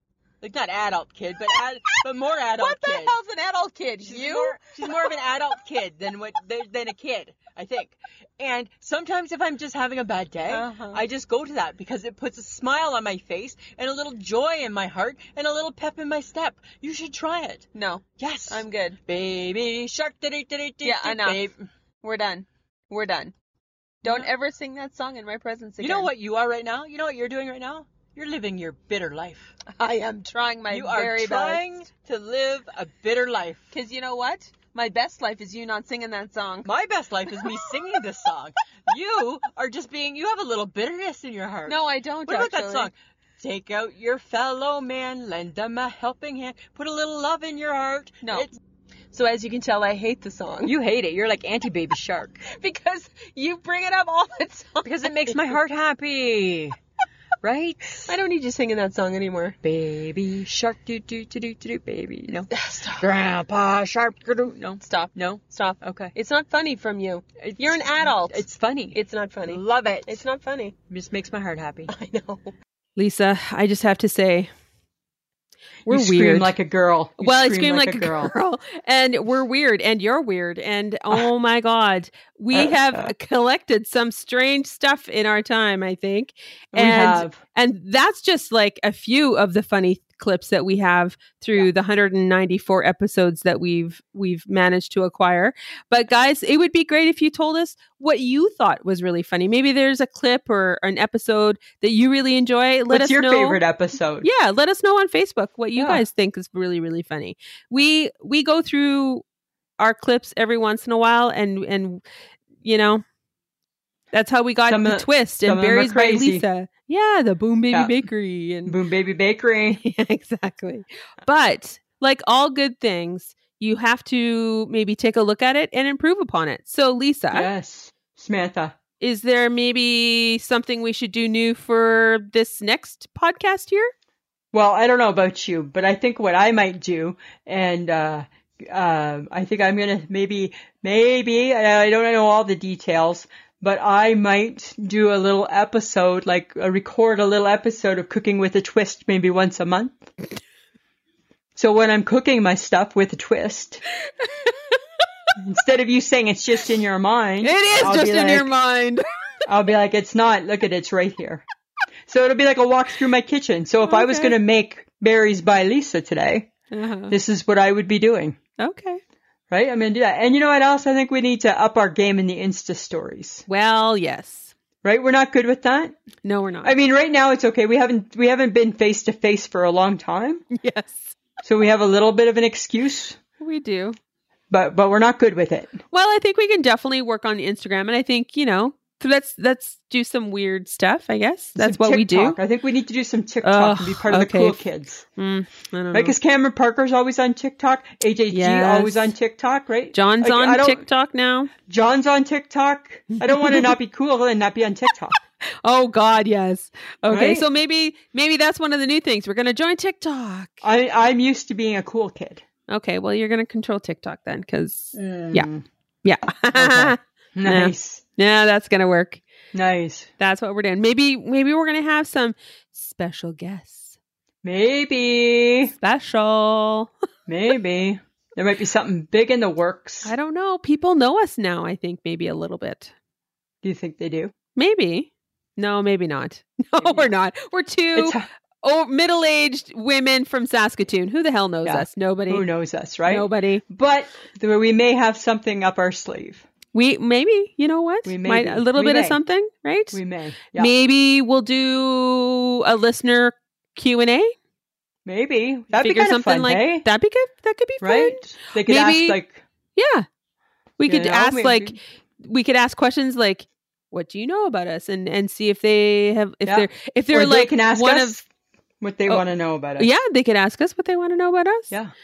Like not adult kid, but ad, but more adult What the kid. hell's an adult kid? She's you? More, she's more of an adult kid than what than- than a kid, I think. And sometimes if I'm just having a bad day, Uh-huh. I just go to that because it puts a smile on my face and a little joy in my heart and a little pep in my step. You should try it. No, Yes. I'm good. baby shark. Yeah, Yeah, enough. We're done. We're done. Don't ever sing that song in my presence You again. know what you are right now? You know what you're doing right now? You're living your bitter life. I am trying my you are very trying best. to live a bitter life. Because you know what? My best life is you not singing that song. My best life is me singing this song. You are just being, you have a little bitterness in your heart. No, I don't. What about that actually. song? Take out your fellow man, lend them a helping hand, put a little love in your heart. No. It's- So as you can tell, I hate the song you hate it. You're like anti baby shark. because you bring it up all the time. Because it makes my heart happy. Right? I don't need you singing that song anymore. Baby shark, do do do do do, baby. No. Grandpa shark, do No. Stop. No. Stop. Okay. It's not funny from you. You're an adult. It's funny. It's not funny. Love it. It's not funny. just makes my heart happy. I know. Lisa, I just have to say, we're you weird. scream like a girl. You well, I scream like, a girl. and we're weird, and you're weird, and oh my god, we Uh, have collected some strange stuff in our time, I think, We and have. and that's just like a few of the funny clips that we have through the 194 episodes that we've we've managed to acquire. But guys, it would be great if you told us what you thought was really funny. Maybe there's a clip or an episode that you really enjoy. Let What's us your know. favorite episode? Yeah, let us know on Facebook what you Yeah. guys think is really really funny. We we go through our clips every once in a while, and and you know that's how we got Some the of- twist some and of 'em are berries by crazy. Lisa. Yeah, the Boom Baby Yeah. Bakery and Boom Baby Bakery. yeah, exactly. But like all good things, you have to maybe take a look at it and improve upon it. So Lisa, Yes. Samantha. is there maybe something we should do new for this next podcast here? Well, I don't know about you, but I think what I might do, and uh, uh, I think I'm gonna maybe, maybe I I don't know all the details, but I might do a little episode, like uh, record a little episode of cooking with a twist, maybe once a month. So when I'm cooking my stuff with a twist, instead of you saying it's just in your mind, It is I'll just be in your like- mind. I'll be like, it's not. Look at it, it's right here. So it'll be like a walk through my kitchen. So if I was Okay. going to make berries by Lisa today, Uh-huh. this is what I would be doing, Okay. right? I'm going to do that. And you know what else? I think we need to up our game in the Insta stories, Well, yes. right? We're not good with that. No, we're not. I mean, right now it's okay. We haven't we haven't been face to face for a long time, yes, so we have a little bit of an excuse, we do. but but we're not good with it. Well, I think we can definitely work on Instagram, and I think you know, so let's let's do some weird stuff. I guess that's Some what we do. TikTok. I think we need to do some TikTok and be Ugh, part of okay. the cool kids, Mm, I don't right? know. Because Cameron Parker's always on TikTok. AJG Yes. always on TikTok, right? John's Like, I on don't- TikTok now. John's on TikTok. I don't want to not be cool and not be on TikTok. Oh God, yes. Okay, Right? so maybe maybe that's one of the new things. We're gonna join TikTok. I, I'm used to being a cool kid. Okay, well you're gonna control TikTok then, because Mm, Hmm. yeah, Okay. Nice. yeah, that's gonna work. Nice. That's what we're doing. Maybe maybe we're gonna have some special guests. Maybe. Special. Maybe. There might be something big in the works. I don't know. People know us now. I think maybe a little bit. Do you think they do? Maybe. No, maybe not. No, we're not. We're two It's h- oh, middle-aged women from Saskatoon. Who the hell knows Yeah. us? Nobody. who knows us, right? Nobody. But th- we may have something up our sleeve. We maybe you know what? We may Might be. a little We bit of may. something, right? We may. Yeah. Maybe we'll do a listener Q and A. Maybe. That'd be Figure kind of something fun, like hey? that. Be good. That could be Right? fun. They could Maybe- ask like Yeah, we you could know, ask maybe- like we could ask questions like, "What do you know about us?" and and see if they have if Yeah. they're if they're or like they can ask one us what they Oh, want to know about of us. yeah they could ask us what they want to know about us. Yeah.